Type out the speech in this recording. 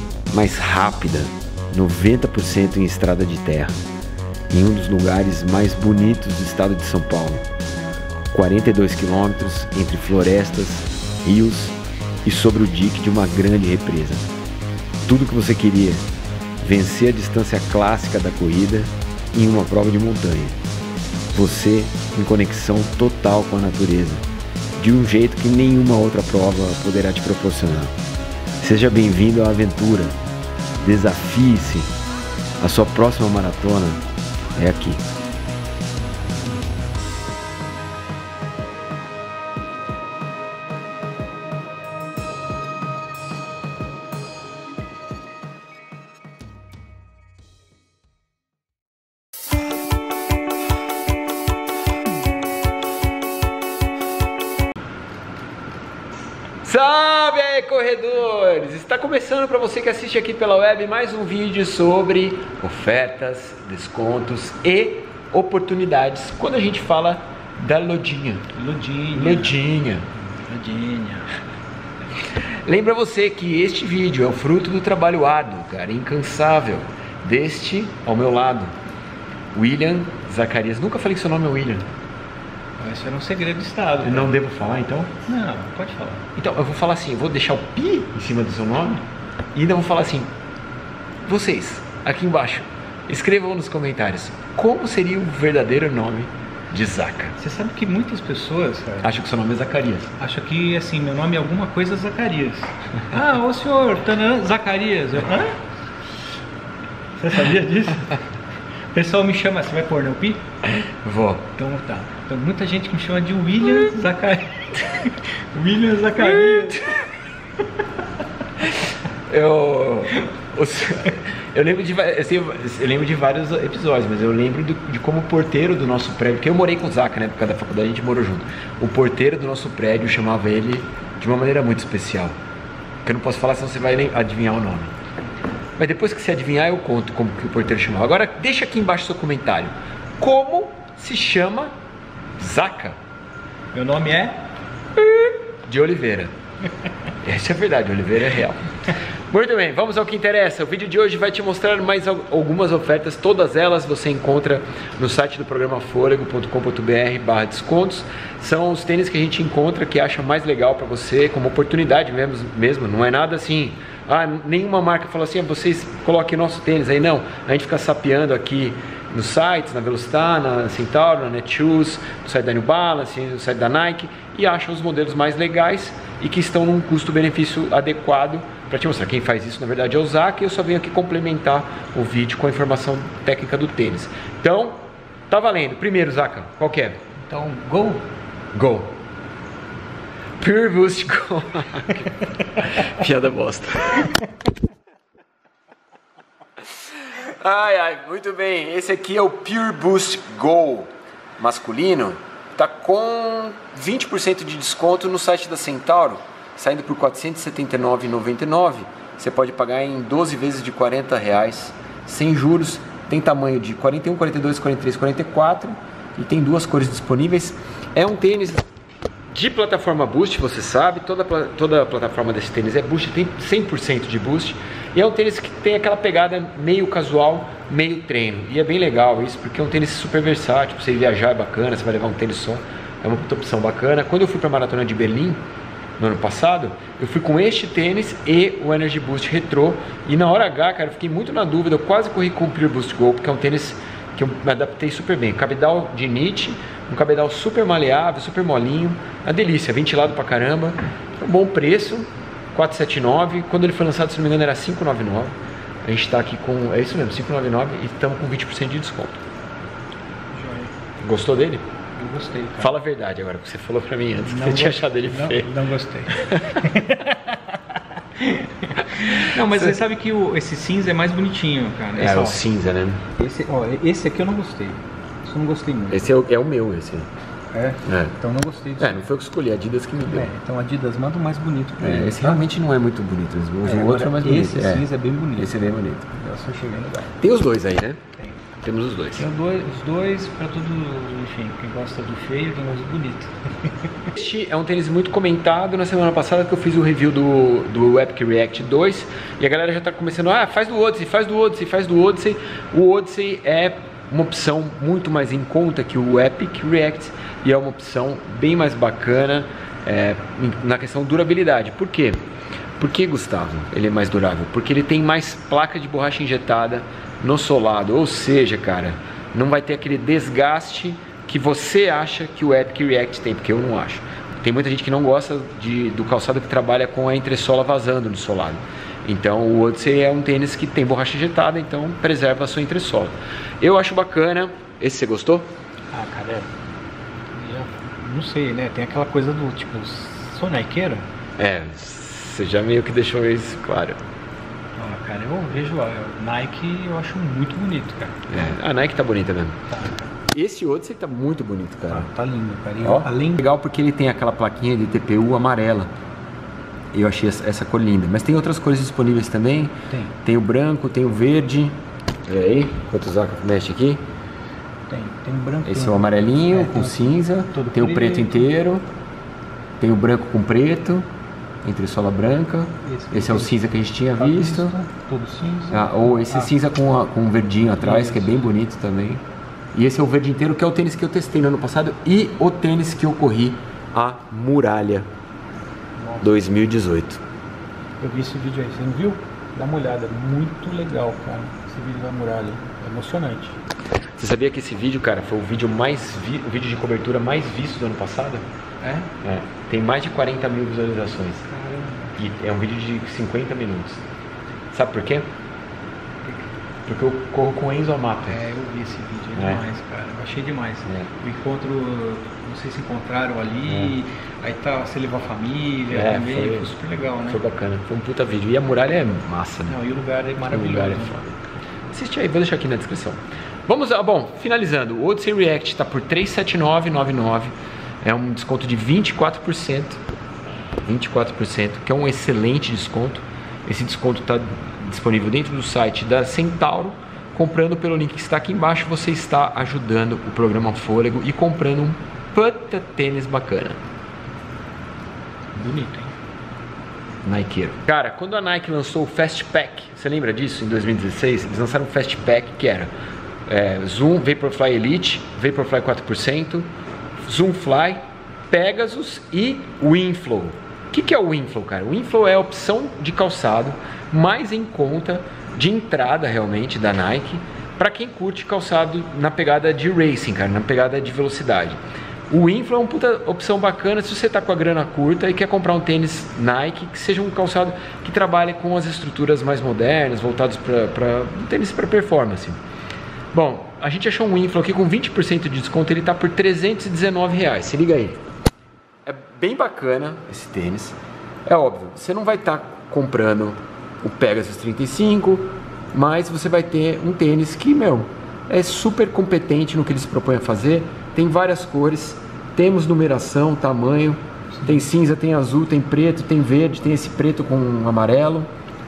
mais rápida, 90% em estrada de terra, em um dos lugares mais bonitos do estado de São Paulo. 42 quilômetros entre florestas, rios e sobre o dique de uma grande represa. Tudo o que você queria, vencer a distância clássica da corrida em uma prova de montanha. Você em conexão total com a natureza, de um jeito que nenhuma outra prova poderá te proporcionar. Seja bem-vindo à aventura. Desafie-se. A sua próxima maratona é aqui. Está começando para você que assiste aqui pela web mais um vídeo sobre ofertas, descontos e oportunidades. Quando a gente fala da Lodinha. Ludinha. Lodinha. Ludinha. Lembra você que este vídeo é o fruto do trabalho árduo, cara, incansável, deste ao meu lado, William Zacarias. Nunca falei que seu nome é William. Isso era um segredo do Estado. Eu não devo falar então? Não, pode falar. Então, eu vou falar assim, eu vou deixar o pi em cima do seu nome e ainda vou falar assim, vocês, aqui embaixo, escrevam nos comentários como seria o verdadeiro nome de Zaca. Você sabe que muitas pessoas, cara, Acho que seu nome é Zacarias. acham que assim, meu nome é alguma coisa Zacarias. ah, ô senhor, tanã, Zacarias. Eu, Hã? Você sabia disso? O pessoal me chama, você vai pôr, não, Pi? Vou. Então tá. Então muita gente que me chama de William Zacarias. William Zacarias. Eu, eu lembro de assim, eu lembro de vários episódios, mas eu lembro do- de como o porteiro do nosso prédio, porque eu morei com o Zaca, por causa da faculdade, a gente morou junto. O porteiro do nosso prédio chamava ele de uma maneira muito especial. Que eu não posso falar, senão você vai adivinhar o nome. Mas depois que você adivinhar, eu conto como que o porteiro chamava. Agora, deixa aqui embaixo seu comentário. Como se chama Zaca Meu nome é de Oliveira? Essa é a verdade, Oliveira é real. Muito bem, vamos ao que interessa. O vídeo de hoje vai te mostrar mais al- algumas ofertas, todas elas você encontra no site do programa fôlego.com.br barra descontos. São os tênis que a gente encontra que acha mais legal para você, como oportunidade mesmo, mesmo, não é nada assim. Ah, nenhuma marca falou assim, ah, vocês coloquem nosso tênis aí, não. A gente fica sapeando aqui nos sites, na Velocitar, na Centauro, na Netshoes, no site da New Balance, no site da Nike e acha os modelos mais legais e que estão num custo-benefício adequado para te mostrar. Quem faz isso, na verdade, é o Zac e eu só venho aqui complementar o vídeo com a informação técnica do tênis. Então, tá valendo. Primeiro, Zaca, qual que é? então Gol. Go. Pure Boost Go. Piada bosta. Ai, ai, muito bem. Esse aqui é o Pure Boost Go masculino. Tá com 20% de desconto no site da Centauro, saindo por R$ 479,99. Você pode pagar em 12 vezes de 40 reais, sem juros. Tem tamanho de 41, 42, 43, 44 e tem duas cores disponíveis. É um tênis de plataforma Boost, você sabe, toda, toda a plataforma desse tênis é Boost, tem 100% de Boost. E é um tênis que tem aquela pegada meio casual, meio treino. E é bem legal isso, porque é um tênis super versátil, pra você viajar é bacana, você vai levar um tênis só, é uma opção bacana. Quando eu fui para a maratona de Berlim, no ano passado, eu fui com este tênis e o Energy Boost Retro. E na hora H, cara, eu fiquei muito na dúvida, eu quase corri com o Pure Boost Go, porque é um tênis que eu me adaptei super bem. Cabedal de knit, um cabedal super maleável, super molinho, uma delícia, ventilado pra caramba, um bom preço, 479. Quando ele foi lançado, se não me engano, era 599. A gente tá aqui com, é isso mesmo, 599 e estamos com 20% de desconto. Gostou dele? Eu gostei. Cara. Fala a verdade agora, porque você falou pra mim antes que Não você tinha achado ele não, feio. Não gostei. não, mas você sabe que o- esse cinza é mais bonitinho, cara. É, Esse, o ó, cinza, né? esse, ó, esse aqui eu não gostei. Isso eu não gostei muito. Esse é o, é o meu, esse. É? É. Então não gostei disso. É, não foi eu que escolhi, a Adidas que me deu. É, então Adidas manda o mais bonito pra É, ele. esse tá? realmente não é muito bonito. Os É, o outro é mais bonito. Esse é. cinza é bem bonito. Esse é bem bonito. Eu só cheguei. Tem os dois aí, né? Tem. Temos os dois. Tem os dois, os dois para tudo, enfim, quem gosta do feio, quem gosta do bonito. Este é um tênis muito comentado na semana passada que eu fiz o review do, do Epic React 2 e a galera já está começando, ah, faz do Odyssey, faz do Odyssey, faz do Odyssey. O Odyssey é uma opção muito mais em conta que o Epic React e é uma opção bem mais bacana é, na questão durabilidade. Por quê? Por que, Gustavo, ele é mais durável? Porque ele tem mais placa de borracha injetada no solado, ou seja, cara, não vai ter aquele desgaste que você acha que o Epic React tem, porque eu não acho. Tem muita gente que não gosta de, do calçado que trabalha com a entressola vazando no solado. Então o Odyssey é um tênis que tem borracha injetada, então preserva a sua entressola. Eu acho bacana. Esse você gostou? Ah, cara, é... não sei, né? Tem aquela coisa do tipo, sou Nikeiro? É, você já meio que deixou isso claro cara. Eu vejo a Nike eu acho muito bonito, cara. É, a Nike tá bonita mesmo. Tá, Esse Odyssey tá muito bonito, cara. Tá, tá lindo, cara. E Ó, além... Legal porque ele tem aquela plaquinha de TPU amarela. Eu achei essa cor linda. Mas tem outras cores disponíveis também. Tem. Tem o branco, tem o verde. E aí, o Zaca mexe aqui. Tem, tem o branco. Esse é o amarelinho é, com cinza. Tem preto. o preto inteiro. Tem o branco com preto entre sola branca. Esse, esse é o cinza que a gente tinha visto. Todo cinza. Ah, ou esse ah. cinza com, a, com um verdinho atrás, Isso. que é bem bonito também. E esse é o verde inteiro, que é o tênis que eu testei no ano passado e o tênis que eu corri a Muralha. 2018. Eu vi esse vídeo aí, você não viu? Dá uma olhada, muito legal, cara. Esse vídeo da Muralha, é emocionante. Você sabia que esse vídeo, cara, foi o vídeo mais vi... o vídeo de cobertura mais visto do ano passado? É? É. Tem mais de 40 mil visualizações. E é um vídeo de 50 minutos. Sabe por quê? Porque eu corro com Enzo Amato. É, eu vi esse vídeo, é, é. demais, cara. Eu achei demais. É. O encontro, não sei se encontraram ali, é. aí tá, você levou a família é, também, foi, foi, super legal, né? Foi bacana, foi um puta vídeo. E a muralha é massa, né? Não, e o lugar é maravilhoso. O lugar é foda. Assiste aí, vou deixar aqui na descrição. Vamos, ah, bom, finalizando. O Odyssey React está por 379,99 é um desconto de 24%, 24%, que é um excelente desconto. Esse desconto está disponível dentro do site da Centauro. Comprando pelo link que está aqui embaixo, você está ajudando o programa Fôlego e comprando um puta tênis bacana. Bonito, hein? Nikeiro. Cara, quando a Nike lançou o Fast Pack, você lembra disso? Em 2016, eles lançaram um Fast Pack que era é, Zoom, Vaporfly Elite, Vaporfly 4%, Zoomfly, Pegasus e Winflow. O que, que é o Winflow, cara? O Winflow é a opção de calçado mais em conta de entrada realmente da Nike para quem curte calçado na pegada de racing, cara, na pegada de velocidade. O Inflow é uma puta opção bacana se você está com a grana curta e quer comprar um tênis Nike que seja um calçado que trabalhe com as estruturas mais modernas, voltados para um tênis para performance. Bom, a gente achou um Inflow aqui com 20% de desconto, ele está por 319 reais. Se liga aí. É bem bacana esse tênis. É óbvio, você não vai estar tá comprando o Pegasus 35, mas você vai ter um tênis que, meu, é super competente no que ele se propõe a fazer. Tem várias cores, temos numeração, tamanho, tem cinza, tem azul, tem preto, tem verde, tem esse preto com amarelo.